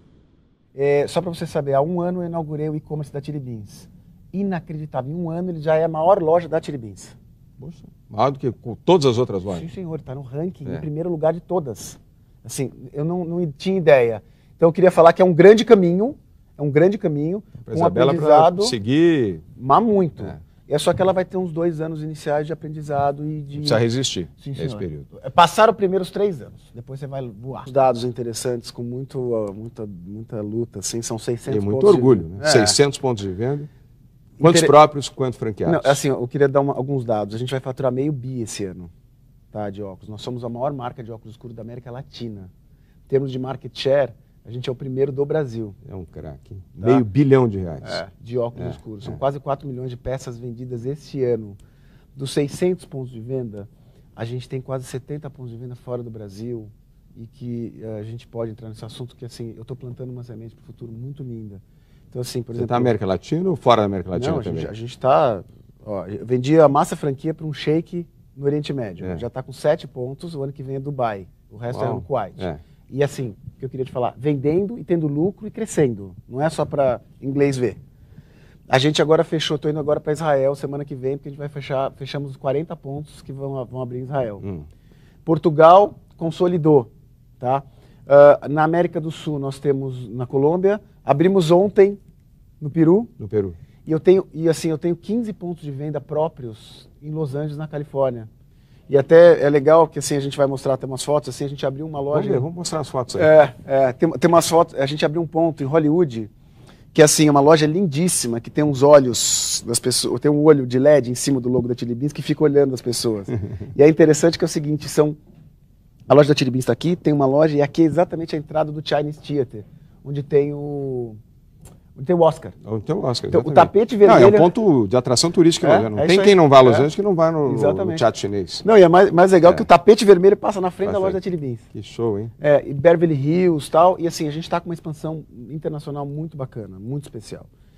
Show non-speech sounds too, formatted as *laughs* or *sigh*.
É, só para você saber, há um ano eu inaugurei o e-commerce da Tiribins. Inacreditável. Em um ano ele já é a maior loja da Tiribins. Poxa, maior do que todas as outras lojas? Sim, senhor. Está no ranking, é. em primeiro lugar de todas. Assim, eu não, não tinha ideia. Então eu queria falar que é um grande caminho, é um grande caminho, um Isabela aprendizado... seguir... Mas muito. É. É só que ela vai ter uns dois anos iniciais de aprendizado e de. Precisa resistir Sim, nesse senhor. período. É, Passaram os primeiros três anos, depois você vai voar. Os dados interessantes, com muito, muita, muita luta, assim, são 600 Tem muito pontos de- orgulho, né? É. 600 pontos de venda. Quantos Inter- próprios, quantos franqueados? Não, assim, eu queria dar uma- alguns dados. A gente vai faturar meio bi esse ano, tá, de óculos. Nós somos a maior marca de óculos escuros da América Latina. Em termos de market share, a gente é o primeiro do Brasil. É um craque. Tá. Meio bilhão de reais. de óculos É, escuros. São é. quase 4 milhões de peças vendidas este ano. Dos 600 pontos de venda, a gente tem quase 70 pontos de venda fora do Brasil e que eh, a gente pode entrar nesse assunto que assim, eu estou plantando uma semente para o futuro muito linda. Então assim, por Você exemplo, está na América Latina ou fora da América Latina não, também? a gente está. Vendi a massa franquia para um shake no Oriente Médio. É. Já está com 7 pontos, o ano que vem é Dubai. O resto é Uau. no Kuwait. É. E assim, que eu queria te falar, vendendo e tendo lucro e crescendo. Não é só para inglês ver. A gente agora fechou, estou indo agora para Israel semana que vem, porque a gente vai fechar, fechamos os 40 pontos que vão, vão abrir em Israel. Hum. Portugal consolidou, tá? Ah, na América do Sul nós temos na Colômbia, abrimos ontem no Peru, No Peru. e eu tenho, e assim, eu tenho 15 pontos de venda próprios em Los Angeles, na Califórnia. E até é legal que assim a gente vai mostrar até umas fotos, assim a gente abriu uma Vamos, loja. ver, vamos mostrar as fotos aí. É, é, tem, tem umas fotos, a gente abriu um ponto em Hollywood, que assim, é uma loja lindíssima, que tem uns olhos das pessoas, tem um olho de LED em cima do logo da Chili Beans que fica olhando as pessoas. *laughs* e é interessante que é o seguinte, são a loja da Chili Beans está aqui, tem uma loja e aqui é exatamente a entrada do Chinese Theater, onde tem o tem o Oscar. Então, Oscar, Então, o tapete Não, é vermelho- um ponto de atração turística. É, né? não é tem quem não vá a Los É. Angeles que não vai no, no teatro chinês. Não, e é mais, mais legal É. que o tapete vermelho passa na frente da loja da Chili Beans. Que show, hein? É, e Beverly Hills tal. E assim, a gente está com uma expansão internacional muito bacana, muito especial.